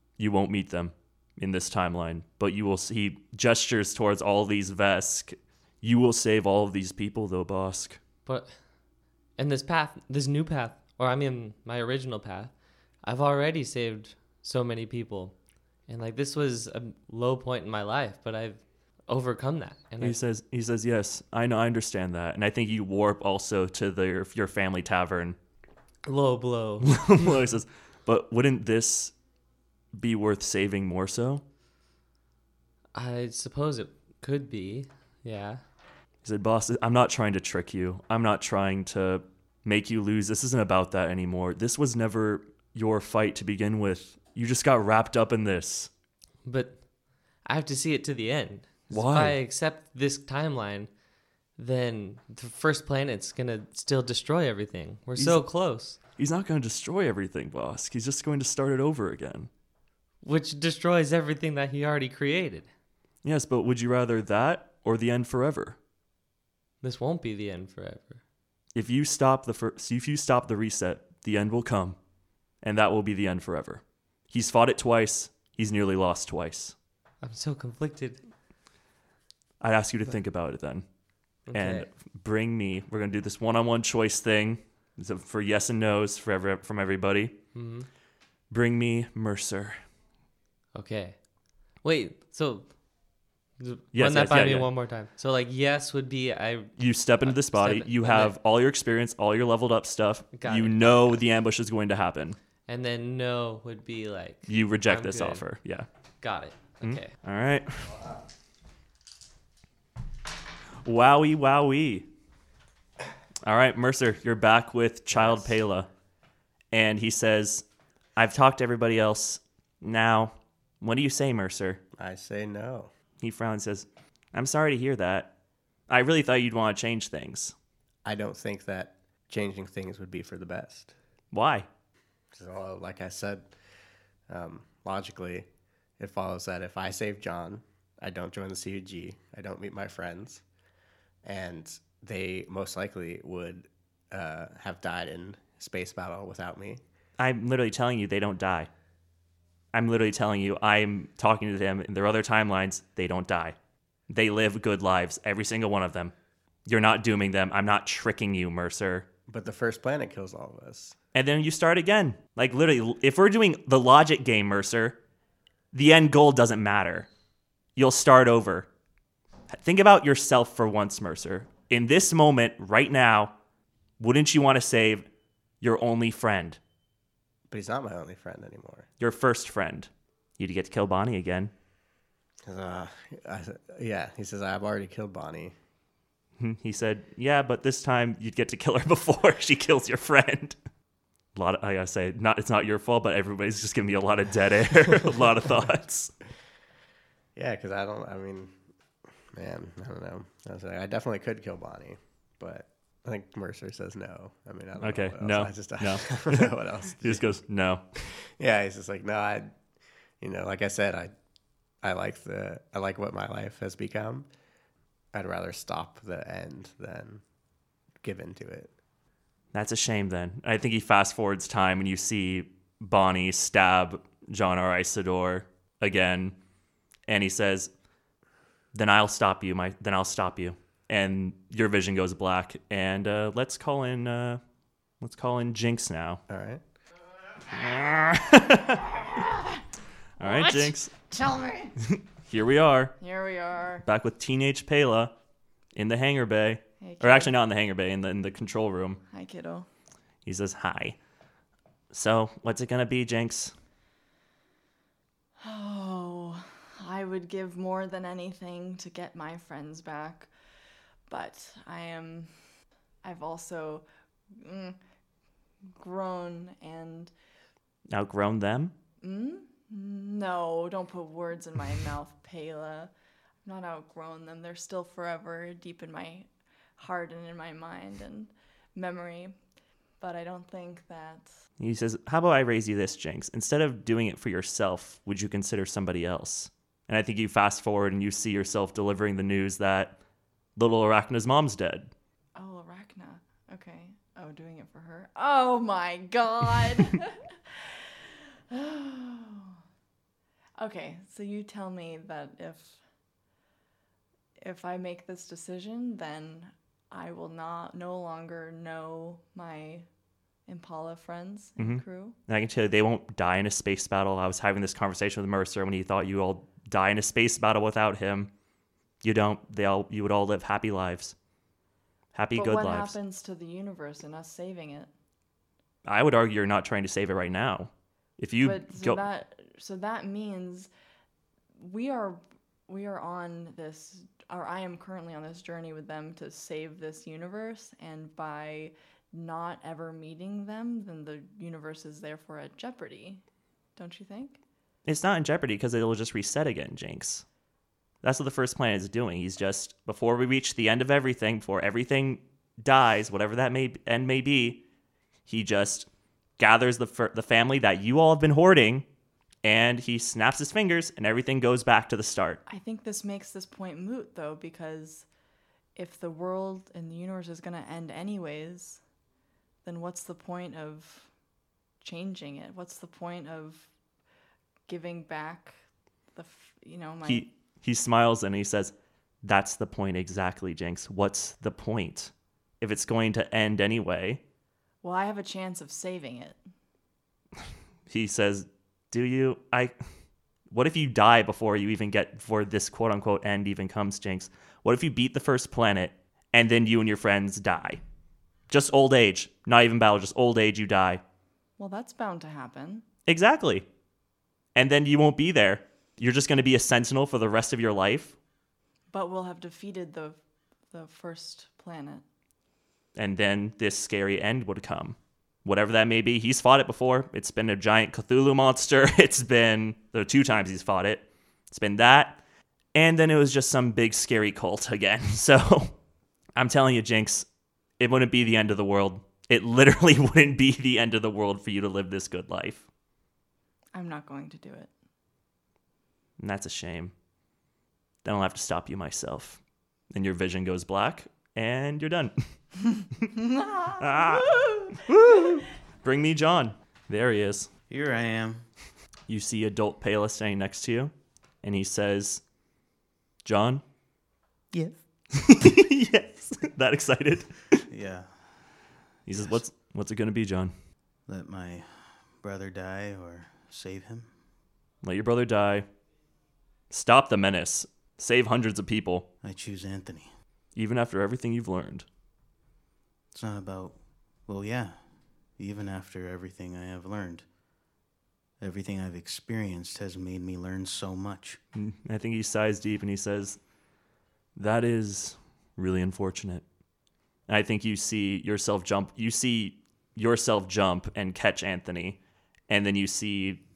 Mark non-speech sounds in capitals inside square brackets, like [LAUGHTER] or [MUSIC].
You won't meet them in this timeline, but you will see gestures towards all these Vesk. You will save all of these people, though, Bosk. But in this path, this new path, or I mean my original path, I've already saved so many people. And like this was a low point in my life, but I've overcome that. And I, He says, he says, yes, I know, I understand that, and I think you warp also to the, your family tavern [LAUGHS] low blow. Lois says, but wouldn't this be worth saving more so? I suppose it could be. Yeah. He said, Boss, I'm not trying to trick you. I'm not trying to make you lose. This isn't about that anymore. This was never your fight to begin with. You just got wrapped up in this. But I have to see it to the end. So Why? If I accept this timeline, then the first planet's gonna still destroy everything. We're so close, He's not going to destroy everything, Bosk. He's just going to start it over again. which destroys everything that he already created. Yes, but would you rather that or the end forever? This won't be the end forever. If you stop the first, if you stop the reset, the end will come, and that will be the end forever. He's fought it twice. He's nearly lost twice. I'm so conflicted. I'd ask you to think about it then, and Okay. bring me. We're gonna do this one-on-one choice thing It's a- for yes and nos for every, from everybody. Mm-hmm. Bring me Mercer. Okay. Wait. So th- Yes, run that yes, by yeah, me yeah. one more time. So like yes would be I You step into this body. Uh, step- You okay. have all your experience, all your leveled up stuff. Got you it. know the ambush is going to happen. and then no would be like You reject I'm this good. offer. Yeah. got it. Okay. All right. Wowie, wowie. All right, Mercer, you're back with Child Pela. And he says, I've talked to everybody else. Now, what do you say, Mercer? I say no. He frowns and says, I'm sorry to hear that. I really thought you'd want to change things. I don't think that changing things would be for the best. Why? So, uh, like I said, um, logically, it follows that if I save John, I don't join the CUG, I don't meet my friends, and they most likely would uh, have died in space battle without me. I'm literally telling you they don't die. I'm literally telling you I'm talking to them in their other timelines, they don't die. They live good lives, every single one of them. You're not dooming them. I'm not tricking you, Mercer. But the first planet kills all of us. And then you start again. Like literally, if we're doing the logic game, Mercer, the end goal doesn't matter. You'll start over. Think about yourself for once, Mercer. In this moment, right now, wouldn't you want to save your only friend? But he's not my only friend anymore. your first friend. You'd get to kill Bonnie again. 'Cause, Uh, I s- yeah, he says I've already killed Bonnie. Hmm, He said, Yeah, but this time you'd get to kill her [LAUGHS] before she kills your friend. A lot of, I gotta say, not it's not your fault, but everybody's just giving me a lot of dead air, [LAUGHS] a lot of thoughts. Yeah, because I don't. I mean, man, I don't know. I was like, I definitely could kill Bonnie, but I think Mercer says no. I mean, I don't Okay, know. what else. no, I just [LAUGHS] I no. don't know what else. He just goes, No. Yeah, he's just like, no, I, you know, like I said, I, I like the, I like what my life has become. I'd rather stop the end than give in to it. That's a shame then. I think he fast forwards time and you see Bonnie stab John R. Isidore again. And he says, Then I'll stop you, my then I'll stop you. And your vision goes black. And uh, let's call in uh, let's call in Jinx now. All right. All right, Jinx. Tell me. Here we are. Here we are. Back with teenage Pela in the hangar bay. Hey, Or actually not in the hangar bay, in the in the control room. Hi, kiddo. He says, Hi. So what's it gonna be, Jinx? Oh, I would give more than anything to get my friends back, but I am. I've also mm, grown and. Outgrown them? No, don't put words in my mouth, Payla. I've not outgrown them. They're still forever deep in my heart and in my mind and memory. But I don't think that. He says, How about I raise you this, Jinx? Instead of doing it for yourself, would you consider somebody else? And I think you fast forward and you see yourself delivering the news that little Arachna's mom's dead. Oh, Arachna. Okay. Oh, doing it for her. Oh my god. [LAUGHS] okay, so you tell me that if if I make this decision, then I will not no longer know my Impala friends and Mm-hmm. crew. And I can tell you, they won't die in a space battle. I was having this conversation with Mercer when he thought you all die in a space battle without him. You don't. They all. You would all live happy lives, happy but good what lives. happens to the universe and us saving it? I would argue you're not trying to save it right now. If you but so go, that so that means we are we are on this or I am currently on this journey with them to save this universe and by not ever meeting them, then the universe is therefore at jeopardy. Don't you think? It's not in jeopardy because it'll just reset again, Jinx. That's what the first planet is doing. He's just before we reach the end of everything, before everything dies, whatever that may end may be, he just gathers the fir- the family that you all have been hoarding, and he snaps his fingers, and everything goes back to the start. I think this makes this point moot though, because if the world and the universe is going to end anyways, then what's the point of changing it? What's the point of giving back the, f- you know, my. He he smiles and he says, "That's the point exactly, Jinx. What's the point if it's going to end anyway?" well, I have a chance of saving it. he says, "Do you? I. What if you die before you even get before this quote unquote end even comes, Jinx? What if you beat the first planet and then you and your friends die? Just old age, not even battle, just old age. You die Well, that's bound to happen. exactly, and then you won't be there. You're just going to be a sentinel for the rest of your life, But we'll have defeated the the first planet. and then this scary end would come." Whatever that may be, he's fought it before. It's been a giant Cthulhu monster. [LAUGHS] It's been there are two times he's fought it. It's been that. And then it was just some big scary cult again. [LAUGHS] So I'm telling you, Jinx, it wouldn't be the end of the world. It [LAUGHS] literally wouldn't be the end of the world for you to live this good life. I'm not going to do it. And that's a shame. Then I'll have to stop you myself. And your vision goes black, and you're done. Ah. Woo. Bring me John. There he is. Here I am. You see adult Pala standing next to you, and he says, John? Yes. yes. [LAUGHS] that excited? Yeah. He says, "What's what's it gonna be, John? Let my brother die or save him. Let your brother die. Stop the menace. Save hundreds of people, I choose Anthony. even after everything you've learned. It's not about. Well, yeah. Even after everything I have learned, everything I've experienced has made me learn so much. And I think he sighs deep and he says, "That is really unfortunate." And I think you see yourself jump. You see yourself jump and catch Anthony, and then you see